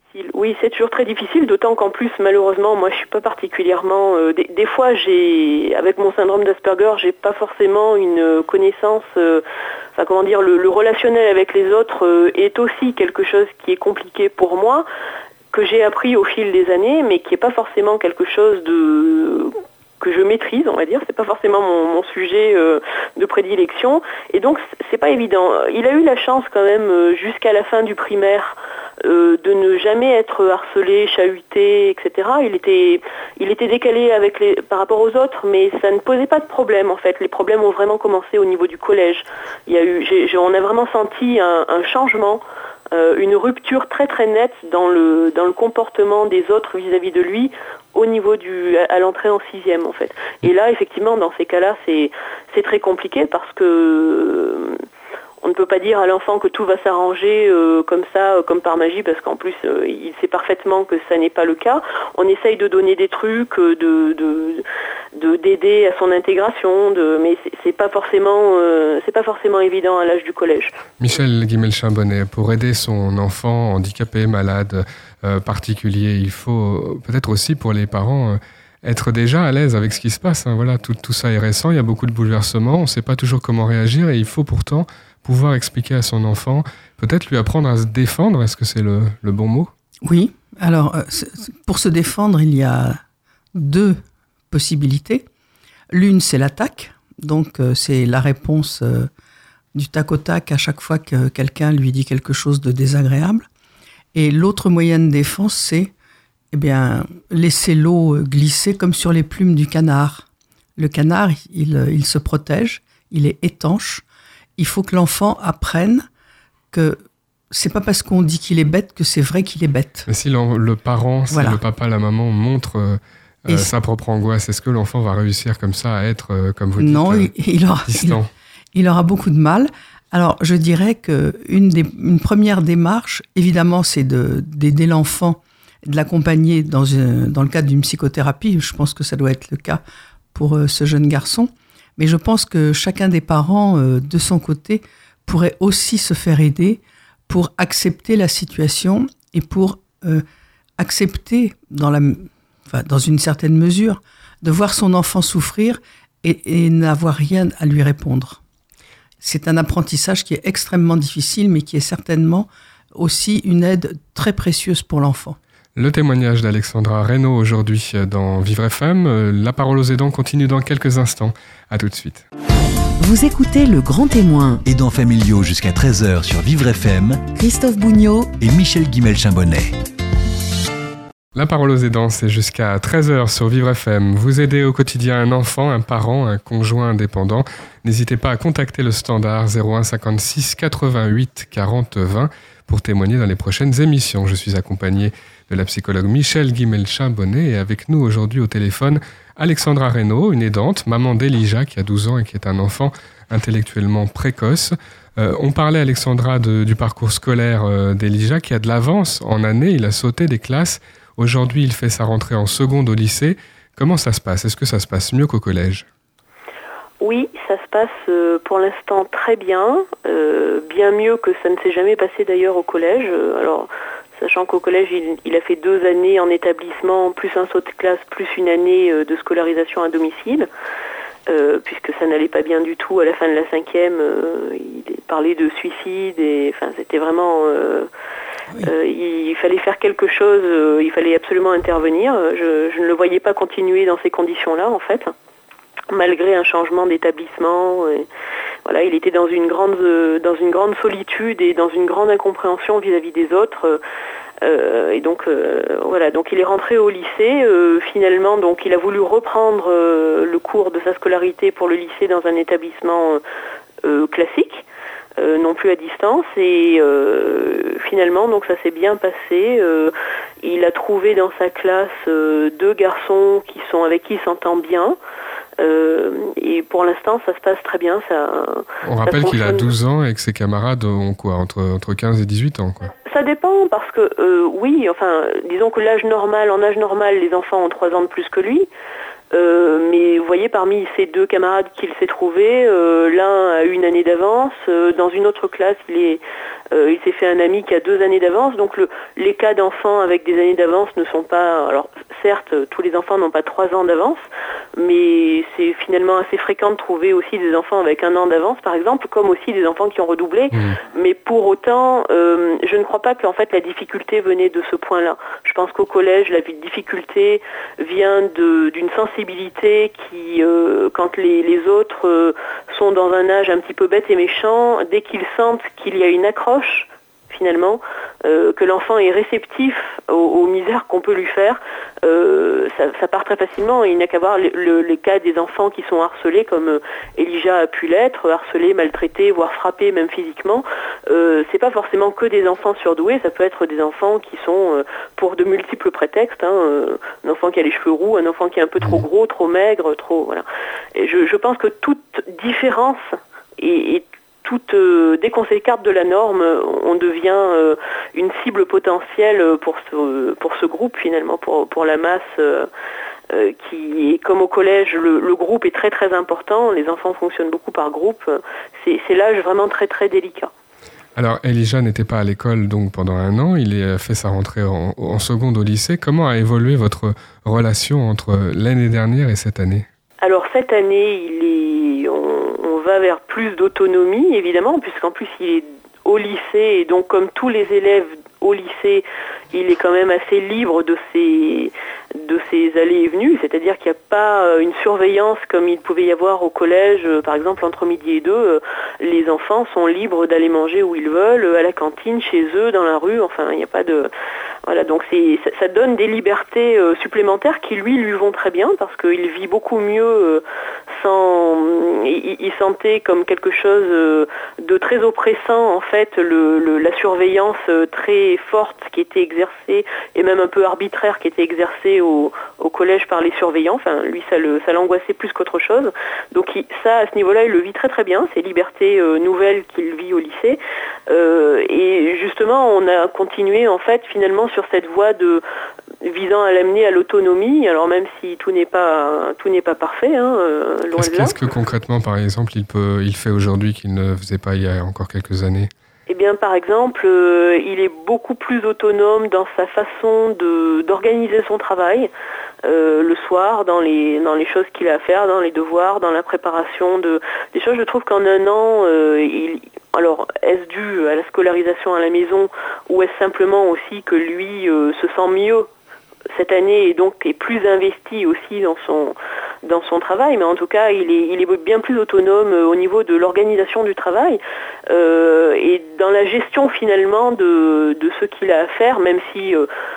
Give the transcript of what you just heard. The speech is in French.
Oui, c'est toujours très difficile, d'autant qu'en plus, malheureusement, moi, je suis pas particulièrement. Euh, des, fois, j'ai, avec mon syndrome d'Asperger, j'ai pas forcément une connaissance. Euh, enfin, comment dire, le, relationnel avec les autres euh, est aussi quelque chose qui est compliqué pour moi, que j'ai appris au fil des années, mais qui n'est pas forcément quelque chose de que je maîtrise, on va dire. C'est pas forcément mon, sujet de prédilection, et donc c'est pas évident. Il a eu la chance quand même jusqu'à la fin du primaire euh, de ne jamais être harcelé, chahuté, etc. Il était, il était décalé avec les, par rapport aux autres, mais ça ne posait pas de problème en fait. Les problèmes ont vraiment commencé au niveau du collège. Il y a eu, on a vraiment senti un, changement, euh, une rupture très très nette dans le, dans le comportement des autres vis-à-vis de lui au niveau du à l'entrée en sixième en fait. Et là effectivement dans ces cas-là c'est c'est très compliqué parce que on ne peut pas dire à l'enfant que tout va s'arranger euh, comme ça, euh, comme par magie, parce qu'en plus, euh, il sait parfaitement que ça n'est pas le cas. On essaye de donner des trucs, de, d'aider à son intégration, mais c'est pas forcément, pas forcément évident à l'âge du collège. Michel Guimel-Chambonnet, pour aider son enfant handicapé, malade, particulier, il faut peut-être aussi pour les parents être déjà à l'aise avec ce qui se passe. Hein. Voilà, tout, ça est récent, il y a beaucoup de bouleversements, on ne sait pas toujours comment réagir et il faut pourtant pouvoir expliquer à son enfant, peut-être lui apprendre à se défendre, est-ce que c'est le, bon mot? Oui, alors euh, pour se défendre, il y a deux possibilités. L'une, c'est l'attaque, donc euh, c'est la réponse euh, du tac au tac à chaque fois que quelqu'un lui dit quelque chose de désagréable. Et l'autre moyen de défense, c'est eh bien, laisser l'eau glisser comme sur les plumes du canard. Le canard, il, il se protège, il est étanche, il faut que l'enfant apprenne que c'est pas parce qu'on dit qu'il est bête que c'est vrai qu'il est bête. Mais si le, parent, si le papa, la maman montre euh, euh, sa propre angoisse, est-ce que l'enfant va réussir comme ça à être, euh, comme vous dites, non, il, aura, il, aura beaucoup de mal. Alors, je dirais que une, une première démarche, évidemment, c'est d'aider l'enfant, de l'accompagner dans, dans le cadre d'une psychothérapie. Je pense que ça doit être le cas pour ce jeune garçon. Mais je pense que chacun des parents, euh, de son côté, pourrait aussi se faire aider pour accepter la situation et pour euh, accepter, dans, une certaine mesure, de voir son enfant souffrir et, n'avoir rien à lui répondre. C'est un apprentissage qui est extrêmement difficile, mais qui est certainement aussi une aide très précieuse pour l'enfant. Le témoignage d'Alexandra Reynaud aujourd'hui dans Vivre FM. La parole aux aidants continue dans quelques instants. À tout de suite. Vous écoutez Le Grand Témoin. Aidants familiaux jusqu'à 13h sur Vivre FM. Christophe Bougnot et Michel Guimel-Chambonnet. La parole aux aidants, c'est jusqu'à 13h sur Vivre FM. Vous aidez au quotidien un enfant, un parent, un conjoint indépendant. N'hésitez pas à contacter le standard 01 56 88 40 20 pour témoigner dans les prochaines émissions. Je suis accompagné de la psychologue Michel Guimelchin-Bonnet et avec nous aujourd'hui au téléphone Alexandra Reynaud, une aidante, maman d'Elija qui a 12 ans et qui est un enfant intellectuellement précoce. Euh, on parlait, Alexandra, du parcours scolaire euh, d'Elija qui a de l'avance en année. Il a sauté des classes. Aujourd'hui, il fait sa rentrée en seconde au lycée. Comment ça se passe? Est-ce que ça se passe mieux qu'au collège? Oui, ça se passe euh, pour l'instant très bien, bien mieux que ça ne s'est jamais passé d'ailleurs au collège. Alors, sachant qu'au collège, il, a fait deux années en établissement, plus un saut de classe, plus une année de scolarisation à domicile. puisque ça n'allait pas bien du tout à la fin de la cinquième, il parlait de suicide et enfin c'était vraiment il fallait faire quelque chose, il fallait absolument intervenir. Je, je, ne le voyais pas continuer dans ces conditions-là en fait malgré un changement d'établissement. Voilà, il était dans une grande dans une grande solitude et dans une grande incompréhension vis-à-vis des autres. Euh, et donc euh, voilà, donc il est rentré au lycée. Euh, finalement, donc il a voulu reprendre le cours de sa scolarité pour le lycée dans un établissement classique. non plus à distance et finalement donc ça s'est bien passé il a trouvé dans sa classe deux garçons qui sont avec qui il s'entend bien euh, et pour l'instant, ça se passe très bien. Ça, On rappelle qu'il a 12 ans et que ses camarades ont quoi entre, entre 15 et 18 ans quoi. Ça dépend parce que euh, oui, enfin, disons que l'âge normal, en âge normal, les enfants ont 3 ans de plus que lui. Euh, mais vous voyez, parmi ces deux camarades qu'il s'est trouvé, l'un a une année d'avance, dans une autre classe, il est il s'est fait un ami qui a deux années d'avance, donc le, les cas d'enfants avec des années d'avance ne sont pas. Alors certes, tous les enfants n'ont pas trois ans d'avance, mais c'est finalement assez fréquent de trouver aussi des enfants avec un an d'avance, par exemple, comme aussi des enfants qui ont redoublé. Mmh. Mais pour autant, euh, je ne crois pas que fait la difficulté venait de ce point-là. Je pense qu'au collège, la difficulté vient d'une sensibilité qui, euh, quand les, autres euh, sont dans un âge un petit peu bête et méchant, dès qu'ils sentent qu'il y a une accroche, finalement, euh, que l'enfant est réceptif aux, misères qu'on peut lui faire, euh, ça, part très facilement. Il n'y a qu'à voir les cas des enfants qui sont harcelés, comme euh, Elijah a pu l'être, harcelé, maltraité, voire frappé même physiquement. Euh, c'est pas forcément que des enfants surdoués, ça peut être des enfants qui sont pour de multiples prétextes. Hein, un enfant qui a les cheveux roux, un enfant qui est un peu trop mmh. gros, trop maigre, trop voilà. Et je, pense que toute différence est euh, dès qu'on s'écarte de la norme, on devient euh, une cible potentielle pour ce, pour ce groupe finalement, pour, pour la masse. Euh, qui est comme au collège, le, groupe est très très important, les enfants fonctionnent beaucoup par groupe, c'est l'âge vraiment très très délicat. Alors Elijah n'était pas à l'école donc pendant un an, il a fait sa rentrée en, en seconde au lycée. Comment a évolué votre relation entre l'année dernière et cette année? Alors cette année, il est, va vers plus d'autonomie, évidemment, puisqu'en plus il est au lycée, et donc comme tous les élèves au lycée, il est quand même assez libre de ses, de ses allées et venues, c'est-à-dire qu'il n'y a pas euh, une surveillance comme il pouvait y avoir au collège, euh, par exemple entre midi et deux, euh, les enfants sont libres d'aller manger où ils veulent, à la cantine, chez eux, dans la rue, enfin il n'y a pas de... Voilà, donc ça, donne des libertés supplémentaires qui lui lui vont très bien parce qu'il vit beaucoup mieux sans... Il, sentait comme quelque chose de très oppressant en fait la surveillance très forte qui était exercée et même un peu arbitraire qui était exercée au, collège par les surveillants. Enfin, lui, ça, l'angoissait plus qu'autre chose. Donc ça, à ce niveau-là, il le vit très très bien, ces libertés euh, nouvelles qu'il vit au lycée. Euh, et justement, on a continué en fait finalement sur cette voie de visant à l'amener à l'autonomie. Alors même si tout n'est pas tout n'est pas parfait, hein, euh, Qu'est-ce que concrètement, par exemple, il peut il fait aujourd'hui qu'il ne faisait pas il y a encore quelques années? Eh bien, par exemple, euh, il est beaucoup plus autonome dans sa façon d'organiser son travail euh, le soir, dans les, choses qu'il a à faire, dans les devoirs, dans la préparation de, des choses. Je trouve qu'en un an, euh, il, alors, est-ce dû à la scolarisation à la maison ou est-ce simplement aussi que lui se sent mieux cette année et donc plus investi aussi dans son, travail, mais en tout cas, il est, bien plus autonome euh, au niveau de l'organisation du travail euh, et dans la gestion finalement de, de ce qu'il a à faire, même si euh,